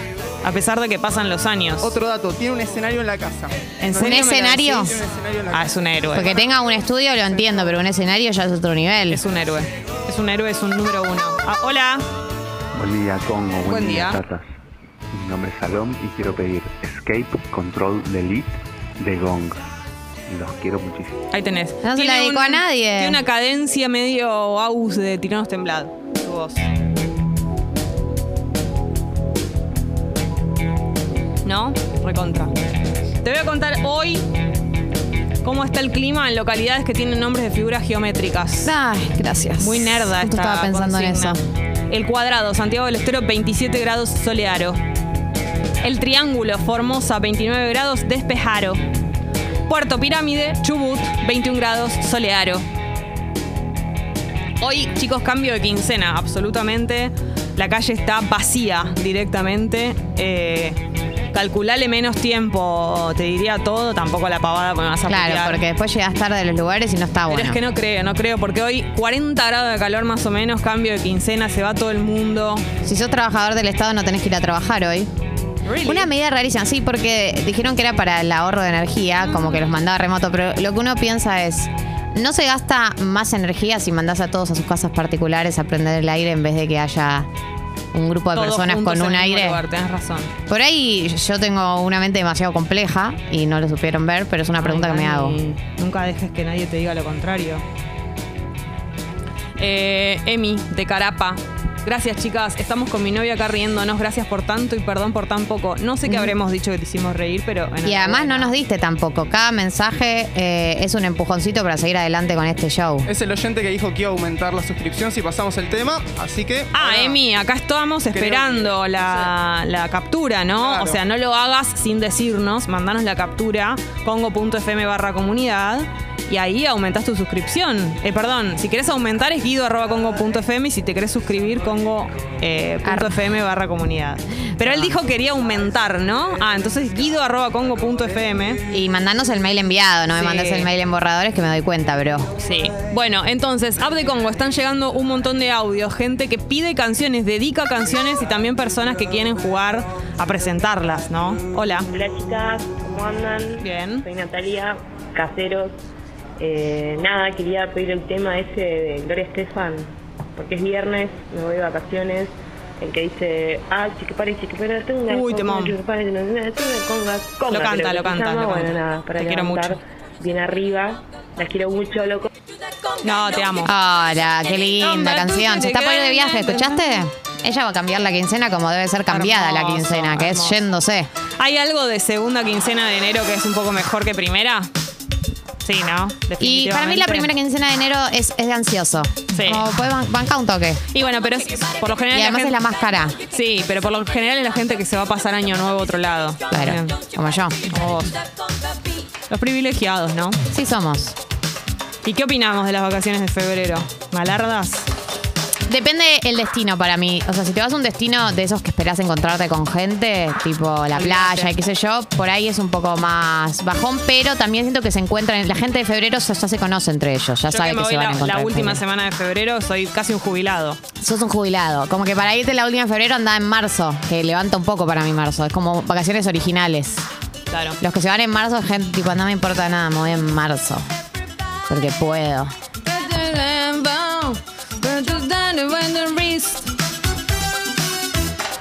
A pesar de que pasan los años. Otro dato, tiene un escenario en la casa. ¿En ¿Un serio me lo escenario? decís? Tiene un escenario en la Ah, casa. es un héroe. Porque tenga un estudio lo entiendo, pero un escenario ya es otro nivel. Es un héroe. Es un héroe, es un número uno. Ah, hola. Buen día, Congo. Buen, Buen día, día. Tatas. Mi nombre es Salom y quiero pedir Escape Control Delete de Gong. Los quiero muchísimo. Ahí tenés. No se Tiene la dedicó a nadie. Tiene una cadencia medio aus de tiranos temblado. Su voz. ¿No? Recontra. Te voy a contar hoy cómo está el clima en localidades que tienen nombres de figuras geométricas. Ay, gracias. Muy nerda esta Justo estaba pensando consigna. en eso. El cuadrado, Santiago del Estero, 27 grados solearo. El triángulo, Formosa, 29 grados despejaro. Puerto Pirámide, Chubut, 21 grados solearo. Hoy, chicos, cambio de quincena, absolutamente. La calle está vacía directamente. Eh, calculale menos tiempo, te diría todo. Tampoco la pavada, porque me vas a putear. Claro, porque después llegas tarde a los lugares y no está Pero bueno. es que no creo, no creo, porque hoy 40 grados de calor más o menos, cambio de quincena, se va todo el mundo. Si sos trabajador del Estado no tenés que ir a trabajar hoy. Una medida rarísima, sí, porque dijeron que era para el ahorro de energía, como que los mandaba remoto, pero lo que uno piensa es, ¿no se gasta más energía si mandás a todos a sus casas particulares a prender el aire en vez de que haya un grupo de Todos personas juntos con en un el mismo aire? lugar, tenés razón. Por ahí yo tengo una mente demasiado compleja y no lo supieron ver, pero es una pregunta Ay, que me hago. Dani, Nunca dejes que nadie te diga lo contrario. Eh, Emi, de Carapa. Gracias, chicas. Estamos con mi novia acá riéndonos. Gracias por tanto y perdón por tan poco. No sé qué habremos dicho que te hicimos reír, pero. en Y además no alguna- nos diste tampoco. Cada mensaje eh, es un empujoncito para seguir adelante con este show. Es el oyente que dijo que iba a aumentar la suscripción si pasamos el tema, así que. Ah, ahora- Emi, acá estamos esperando la, la captura, ¿no? Claro. O sea, no lo hagas sin decirnos, mandanos la captura, congo.fm barra comunidad, y ahí aumentás tu suscripción. Eh, perdón, si querés aumentar es guido arroba congo.fm y si te querés suscribir, congo.fm barra comunidad. Pero él dijo quería aumentar, ¿no? Ah, entonces guido arroba congo.fm. Y mandanos el mail enviado, no me Sí. mandas el mail en borradores que me doy cuenta, bro. Sí. Bueno, entonces, App de Congo, están llegando un montón de audios, gente que pide canciones, dedica canciones y también personas que quieren jugar a presentarlas, ¿no? Hola. Hola chicas, ¿cómo andan? Bien. Soy Natalia, caseros. Eh, nada, quería pedir el tema ese de Gloria Estefan, porque es viernes, me voy de vacaciones, el que dice, ah, chiquipari, chiquipari, tunga, Uy, temón. chiquipari, tunga, tunga, conga, conga, Lo canta, creo que lo se canta, llama. lo bueno, canta. nada, para Te quiero levantar mucho. bien arriba, las quiero mucho, loco. No, te amo. Ah. Hola, qué linda canción. Se está por ir de viaje, ¿escuchaste? Ella va a cambiar la quincena como debe ser cambiada la Hermoso, quincena, que es hermoso. yéndose. ¿Hay algo de segunda quincena de enero que es un poco mejor que primera? Sí, ¿no? Y para mí la Definitivamente. primera quincena de enero es, es de ansioso. Sí. Como puede ban- banca un toque. Y bueno, pero es- por lo general. Y además es la gente- más cara. Sí, pero por lo general es la gente que se va a pasar año nuevo a otro lado. Claro, Bien. como yo. Como vos. Los privilegiados, ¿no? Sí somos. ¿Y qué opinamos de las vacaciones de febrero? ¿Malardas? Depende el destino para mí. O sea, si te vas a un destino de esos que esperás encontrarte con gente, tipo la Olvídate. playa y qué sé yo, por ahí es un poco más bajón, pero también siento que se encuentran. La gente de febrero ya, ya se conoce entre ellos, ya Yo que sabe que, me voy se van la, a encontrar. la en última febrero. semana de febrero, soy casi un jubilado. Sos un jubilado. Como que para irte la última de febrero anda en marzo, que levanta un poco para mí marzo. Es como vacaciones originales. Claro. Los que se van en marzo, gente, tipo, no me importa nada, me voy en marzo. Porque puedo.